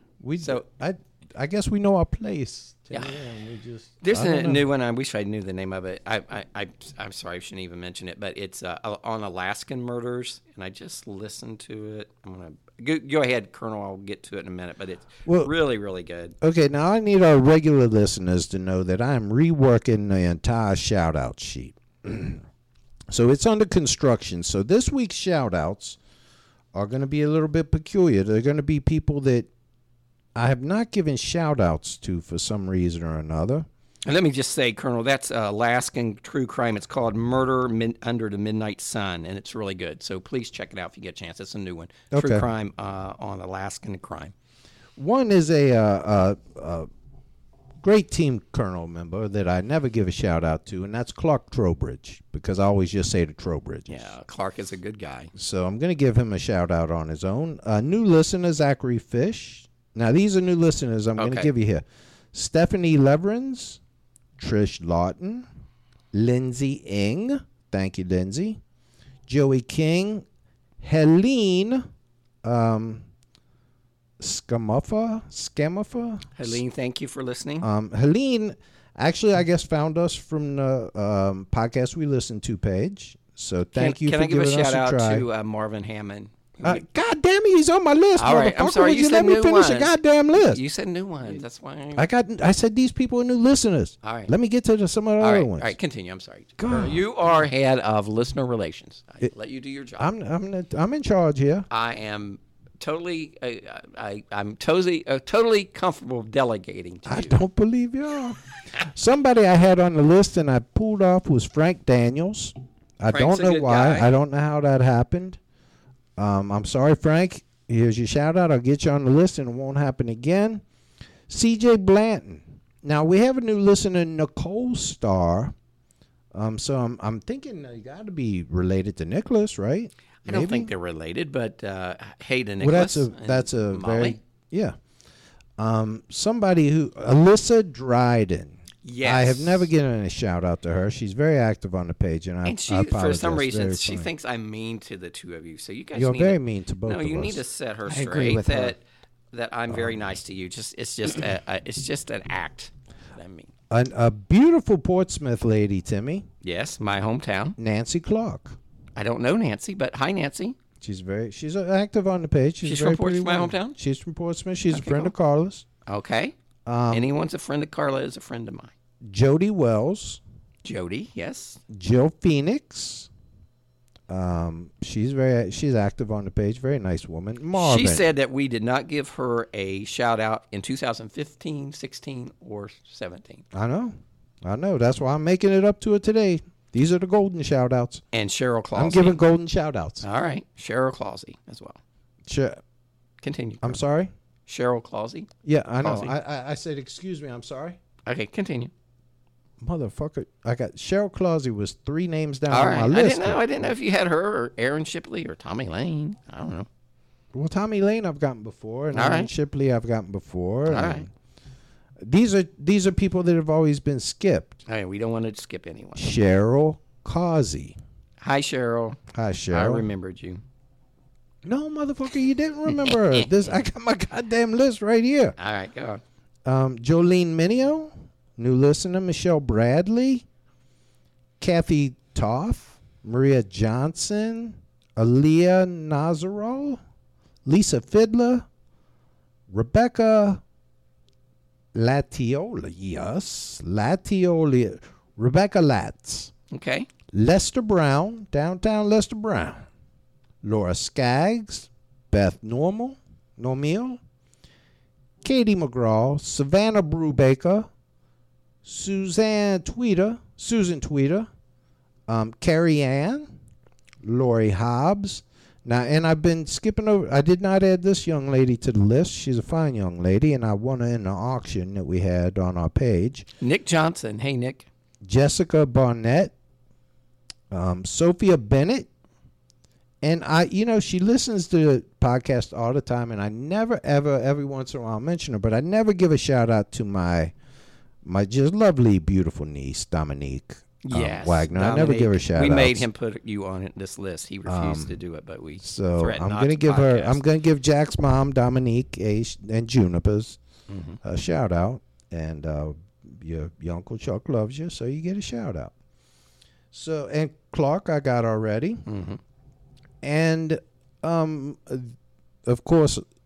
we so- so I I guess we know our place. Yeah. and we just There's I don't a know. new one. I wish I knew the name of it. I, I, I I'm sorry, I shouldn't even mention it. But it's uh, on Alaskan murders, and I just listened to it. I'm gonna go, go ahead, Colonel. I'll get to it in a minute. But it's Well- really, really good. Okay, now I need our regular listeners to know that I'm reworking the entire shout out sheet. so it's under construction. So this week's shout outs are going to be a little bit peculiar. They're going to be people that I have not given shout outs to for some reason or another. And let me just say, Colonel, that's uh, Alaskan true crime. It's called Murder Min- Under the Midnight Sun, and it's really good. So please check it out if you get a chance. It's a new one. True Okay. crime uh, on Alaskan crime. One is a, uh, uh, uh, great team colonel member that I never give a shout out to, and that's Clark Trowbridge, because I always just say the Trowbridge. Yeah, Clark is a good guy. So I'm going to give him a shout out on his own. Uh, new listener, Zachary Fish. Now, these are new listeners I'm going Okay. to give you here Stephanie Leverins, Trish Lawton, Lindsay Ing. Thank you, Lindsay. Joey King, Helene um, Scamuffa. Scamuffa? Helene, thank you for listening. Um, Helene actually, I guess, found us from the um, podcast we listened to page. So thank can, you Can for I give a giving us shout out try. to uh, Marvin Hammond? Uh, God damn it, he's on my list. All right, I'm motherfucker. sorry. Would You, said let me new ones. finish a goddamn list. You said new ones. That's why. I, I got. I said these people are new listeners. All right. Let me get to the, some of the all other right, all ones. right. Continue. I'm sorry. Girl, You are head of listener relations. I let you do your job. I'm, I'm. I'm. the- I'm in charge here. totally. Uh, I, I'm totally, uh, totally comfortable delegating to I you. don't believe you are. Somebody I had on the list and I pulled off was Frank Daniels. I Frank's don't a know good why. guy. I don't know how that happened. Um, I'm sorry, Frank. Here's your shout out. I'll get you on the list and it won't happen again. CJ Blanton. Now we have a new listener, Nicole Starr. Um, so I'm I'm thinking they got to be related to Nicholas, right? I don't think they're related, but uh, Hayden Nicholas. Well, that's a and that's a Molly. very yeah. Um, somebody who Alyssa Dryden. I have Yes. never given a shout out to her. She's very active on the page, and I, And she, I for apologize. some reason, Very she funny. thinks I'm mean to the two of you. So you guys, You're need very to, mean to both No, of you need us. to set her I straight. agree with her. Oh. that that I'm very nice to you. Just it's just a, a it's just an act. that I mean, an, a beautiful Portsmouth lady, Timmy, Yes, my hometown. Nancy Clark. I don't know Nancy, but hi, Nancy. She's very she's uh, active on the page. She's, She's very from Ports- pretty my woman. hometown? She's from Portsmouth. She's a friend of Carlos. Okay. Um, Anyone's a friend of Carla is a friend of mine. Jody Wells, Jody, yes. Jill Phoenix. Um, she's very she's active on the page. Very nice woman. Marvin. She said that we did not give her a shout out in 2015, 16, or 17. I know. I know. That's why I'm making it up to her today. These are the golden shout outs. And Cheryl Clausey. I'm giving golden shout outs. All right. Cheryl Clausey as well. Sure. Continue. I'm sorry. Cheryl Clausey. Yeah, I know. Clausey. I, I, I said, excuse me, I'm sorry. Okay, continue. Motherfucker. I got Cheryl Clausey was three names down All on right. my I list. didn't know. I didn't know if you had her or Aaron Shipley or Tommy Lane. I don't know. Well, Tommy Lane I've gotten before, and All Aaron right. Shipley I've gotten before. All and right. These are these are people that have always been skipped. All right. We don't want to skip anyone. Cheryl Causey. Hi, Cheryl. Hi, Cheryl. I remembered you. No, motherfucker, you didn't remember her. This I got my goddamn list right here. All right. Go on. Um, Jolene Minio, new listener. Michelle Bradley, Kathy Toff, Maria Johnson, Aaliyah Nazaro, Lisa Fiddler, Rebecca Latiola. Yes, Latiola. Rebecca Latz. Okay. Lester Brown, downtown Lester Brown, Laura Skaggs, Beth Normal, Normiel, Katie McGraw, Savannah Brubaker, Suzanne Tweeter, Susan Tweeter, um, Carrie Ann, Lori Hobbs. Now, and I've been skipping over. I did not add this young lady to the list. She's a fine young lady, and I won her in the auction that we had on our page. Nick Johnson. Hey, Nick. Jessica Barnett, um, Sophia Bennett, and I. You know, she listens to the podcast all the time, and I never, ever, every once in a while mention her, but I never give a shout out to my my just lovely, beautiful niece Dominique. um, Yes. Wagner. I never give her Dominique. shout We outs. Um, made him put you on it- this list. He refused to do it, but we So threatened I'm not going to to give her. I'm podcast. going to give Jack's mom, Dominique, a, sh- and Juniper's Mm-hmm. a shout out, and uh, your your uncle Chuck loves you, so you get a shout out. So and Clark, I got already, Mm-hmm. and um, uh, of course,